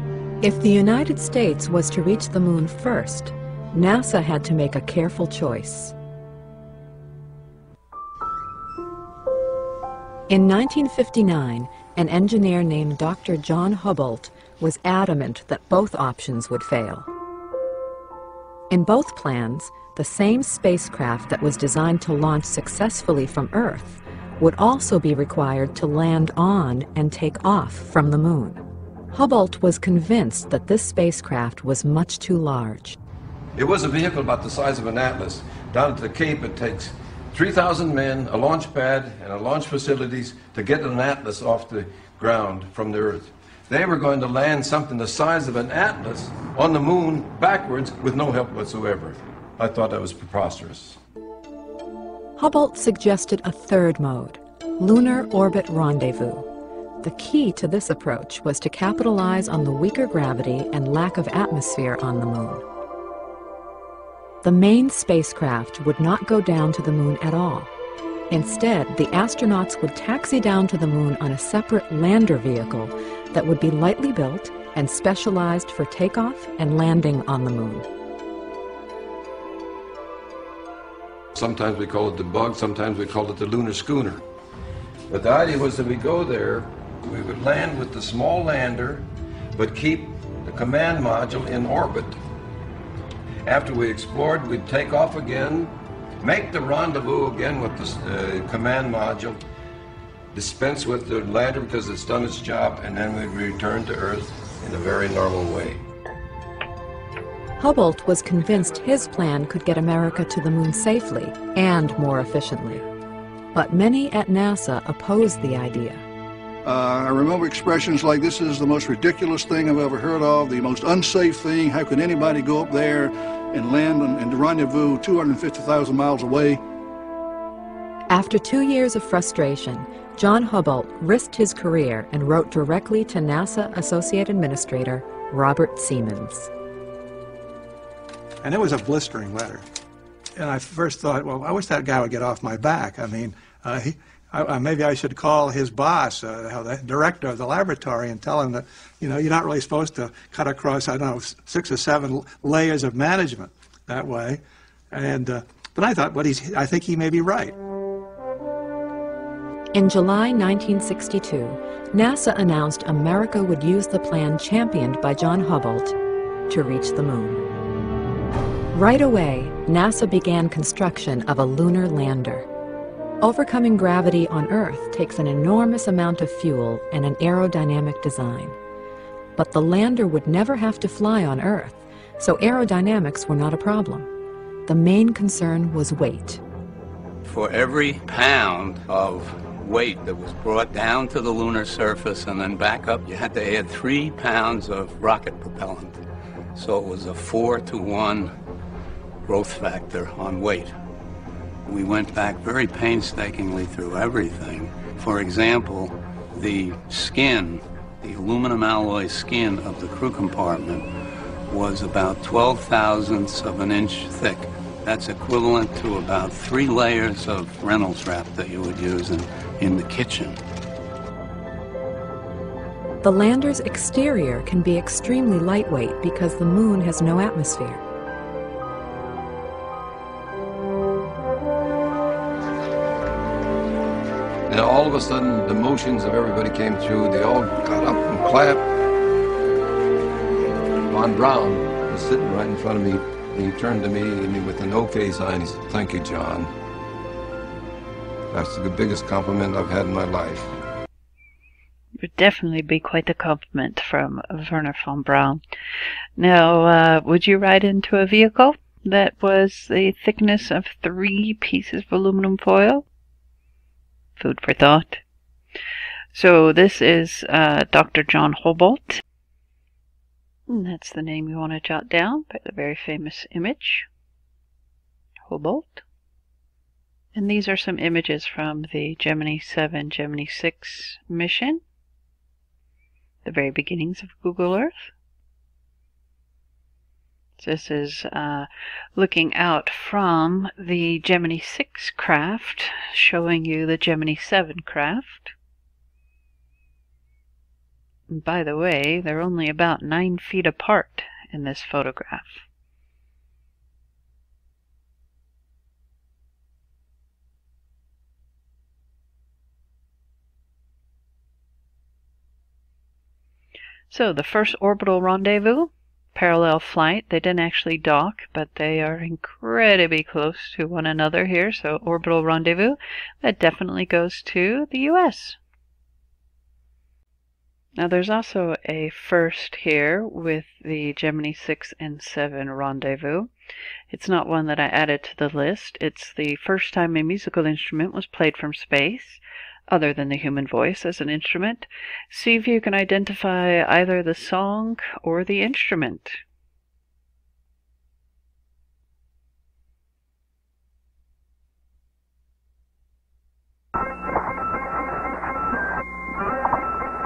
If the United States was to reach the moon first, NASA had to make a careful choice. In 1959, an engineer named Dr. John Houbolt was adamant that both options would fail. In both plans, the same spacecraft that was designed to launch successfully from Earth would also be required to land on and take off from the moon. Houbolt was convinced that this spacecraft was much too large. It was a vehicle about the size of an Atlas. Down at the Cape, it takes 3,000 men, a launch pad, and a launch facilities to get an Atlas off the ground from the Earth. They were going to land something the size of an atlas on the moon backwards with no help whatsoever. I thought that was preposterous. Houbolt suggested a third mode, lunar orbit rendezvous. The key to this approach was to capitalize on the weaker gravity and lack of atmosphere on the moon. The main spacecraft would not go down to the moon at all. Instead, the astronauts would taxi down to the moon on a separate lander vehicle that would be lightly built and specialized for takeoff and landing on the moon. Sometimes we call it the bug, sometimes we call it the lunar schooner. But the idea was that we go there, we would land with the small lander, but keep the command module in orbit. After we explored, we'd take off again, make the rendezvous again with the uh, command module, dispense with the lander because it's done its job, and then we return to Earth in a very normal way. Houbolt was convinced his plan could get America to the moon safely and more efficiently. But many at NASA opposed the idea. Uh, I remember expressions like this is the most ridiculous thing I've ever heard of, the most unsafe thing. How could anybody go up there and land and, and rendezvous 250,000 miles away? After two years of frustration, John Houbolt risked his career and wrote directly to NASA Associate Administrator Robert Seamans. And it was a blistering letter. And I first thought, well, I wish that guy would get off my back. I mean, uh, he, I, maybe I should call his boss, uh, the director of the laboratory, and tell him that, you know, you're not really supposed to cut across, I don't know, six or seven layers of management that way. And, uh, but I thought, but he's, I think he may be right. In July 1962, NASA announced America would use the plan championed by John Houbolt to reach the moon. Right away, NASA began construction of a lunar lander. Overcoming gravity on Earth takes an enormous amount of fuel and an aerodynamic design. But the lander would never have to fly on Earth, so aerodynamics were not a problem. The main concern was weight. For every pound of weight that was brought down to the lunar surface and then back up, you had to add three pounds of rocket propellant. So it was a four to one growth factor on weight we went back very painstakingly through everything. For example, the skin, the aluminum alloy skin of the crew compartment was about 12 thousandths of an inch thick. That's equivalent to about three layers of Reynolds wrap that you would use in, in the kitchen. The lander's exterior can be extremely lightweight because the moon has no atmosphere. All of a sudden, the motions of everybody came through. They all got up and clapped. Von Braun was sitting right in front of me. And he turned to me and with an okay sign, he said, Thank you, John. That's the biggest compliment I've had in my life. It would definitely be quite the compliment from Wernher von Braun. Now, uh, would you ride into a vehicle that was the thickness of three pieces of aluminum foil? Food for thought. So this is uh, Dr. John Houbolt. And that's the name you want to jot down by the very famous image. Houbolt. And these are some images from the Gemini 7, Gemini 6 mission. The very beginnings of Google Earth. This is uh, looking out from the Gemini 6 craft, showing you the Gemini 7 craft. And by the way, they're only about 9 feet apart in this photograph. So the first orbital rendezvous parallel flight. They didn't actually dock, but they are incredibly close to one another here. So orbital rendezvous, that definitely goes to the US. Now there's also a first here with the Gemini 6 and 7 rendezvous. It's not one that I added to the list. It's the first time a musical instrument was played from space other than the human voice as an instrument. See if you can identify either the song or the instrument.